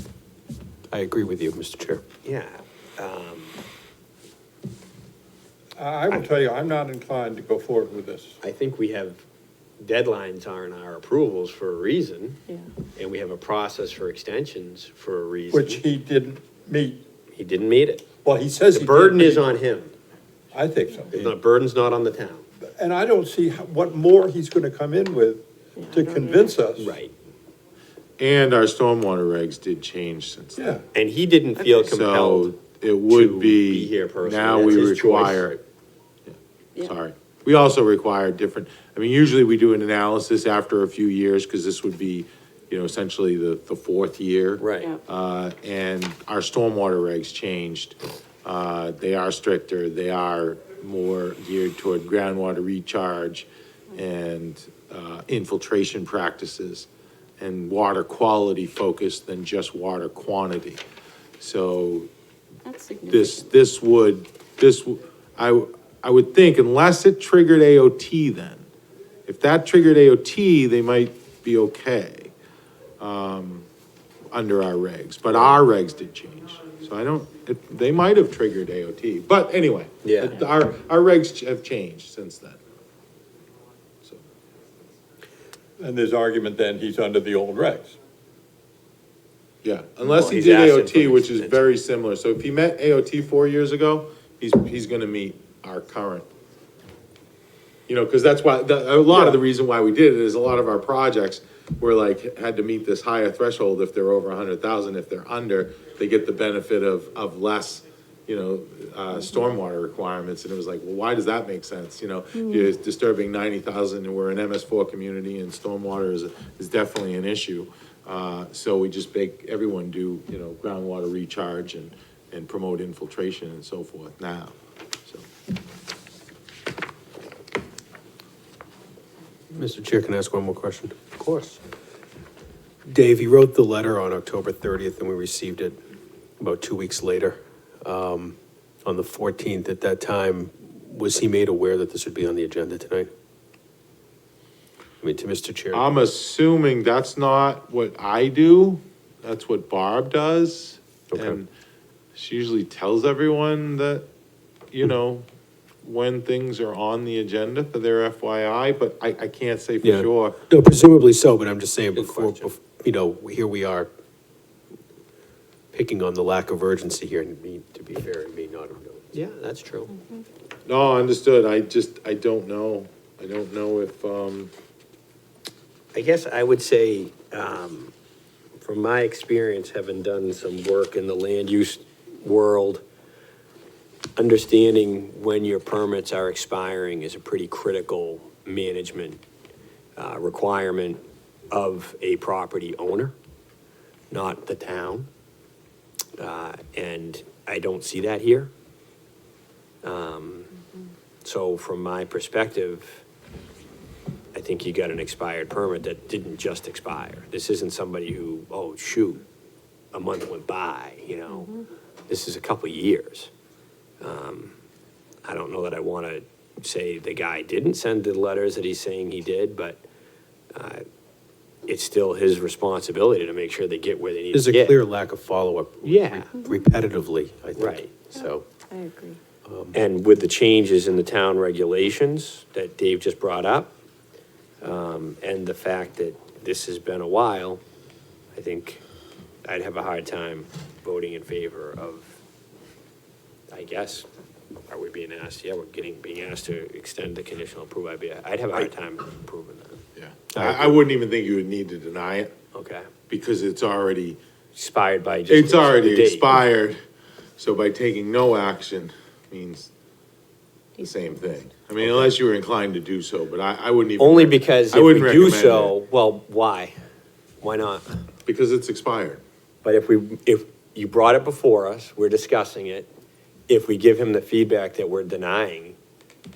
I agree with you, Mr. Chair. yeah. I, I will tell you, I'm not inclined to go forward with this. I think we have, deadlines are in our approvals for a reason. Yeah. And we have a process for extensions for a reason. Which he didn't meet, He didn't meet it. well, he says he The did, burden but is he- on him. I think so. The burden's not on the town. And I don't see how- what more he's gonna come in with Yeah, I to don't either. convince us. Right. And our stormwater regs did change since Yeah, then. And he didn't feel compelled. So it to would be be, here personally. now That's we his choice. require, Yeah. sorry. We also require different, I mean, usually we do an analysis after a few years, because this would be, you know, essentially the, the fourth year. Right. Yeah. Uh, and our stormwater regs changed. Uh, they are stricter, they are more geared toward groundwater recharge and, uh, infiltration practices and water quality focused than just water quantity. So That's this, significant. this would, this, w- I, w- I would think unless it triggered AOT then. If that triggered AOT, they might be okay, um, under our regs, but our regs did change. So I don't, it- they might have triggered AOT, but anyway. Yeah. it- Our, our regs ch- have changed since then. So and there's argument then he's under the old regs. Yeah, unless Well, he he's did asking for AOT, an which is extension. very similar. So if he met AOT four years ago, he's, he's gonna meet our current. You know, because that's why, the, a lot of the reason why we did it is a lot of our projects were like, had to meet this higher threshold if they're over a hundred thousand. If they're under, they get the benefit of, of less, you know, uh, stormwater requirements. And it was like, well, why does that make sense? You know, you're disturbing ninety thousand and we're an MS four community and stormwater is, is definitely an issue. Uh, so we just make everyone do, you know, groundwater recharge and, and promote infiltration and so forth now, so. Mr. Chair, can I ask one more question? Of course. Dave, you wrote the letter on October 30th, and we received it about two weeks later. Um, On the 14th, at that time, was he made aware that this would be on the agenda tonight? I mean, to Mr. Chair, Um, I'm assuming that's not what I do, that's what Barb does. Okay. And she usually tells everyone that, you know, when things are on the agenda for their FYI, but I, I can't say for Yeah. sure. no, presumably so, but I'm just saying Good before, question. bef- you know, here we are picking on the lack of urgency here, and me- to be fair, it may not have known. Yeah, that's true. No, understood, I just, I don't know, I don't know if, um, I guess I would say, um, from my experience, having done some work in the land use world, understanding when your permits are expiring is a pretty critical management, uh, requirement of a property owner, not the town. Uh, and I don't see that here. Um, so from my perspective, I think you got an expired permit that didn't just expire. This isn't somebody who, oh, shoot, a month went by, you know? This is a couple of years. Um, I don't know that I want to say the guy didn't send the letters that he's saying he did, but uh, it's still his responsibility to make sure they get where they need There's to a get. clear lack of follow-up. Yeah. Repetitively, I think. Right. So. I agree. And with the changes in the town regulations that Dave just brought up, um, and the fact that this has been a while, I think I'd have a hard time voting in favor of, I guess, are we being asked, yeah, we're getting, being asked to extend the conditional approval, I'd be, I'd have a hard time approving that, yeah. I I, I wouldn't even think you would need to deny it, okay? because it's already, Expired by just. it's the already date. expired, so by taking no action means the same thing. I mean, unless you were inclined to do so, but I, I wouldn't even. Only because I if we wouldn't do recommend so, well, why? Why not? Because it's expired. But if we, if you brought it before us, we're discussing it, if we give him the feedback that we're denying,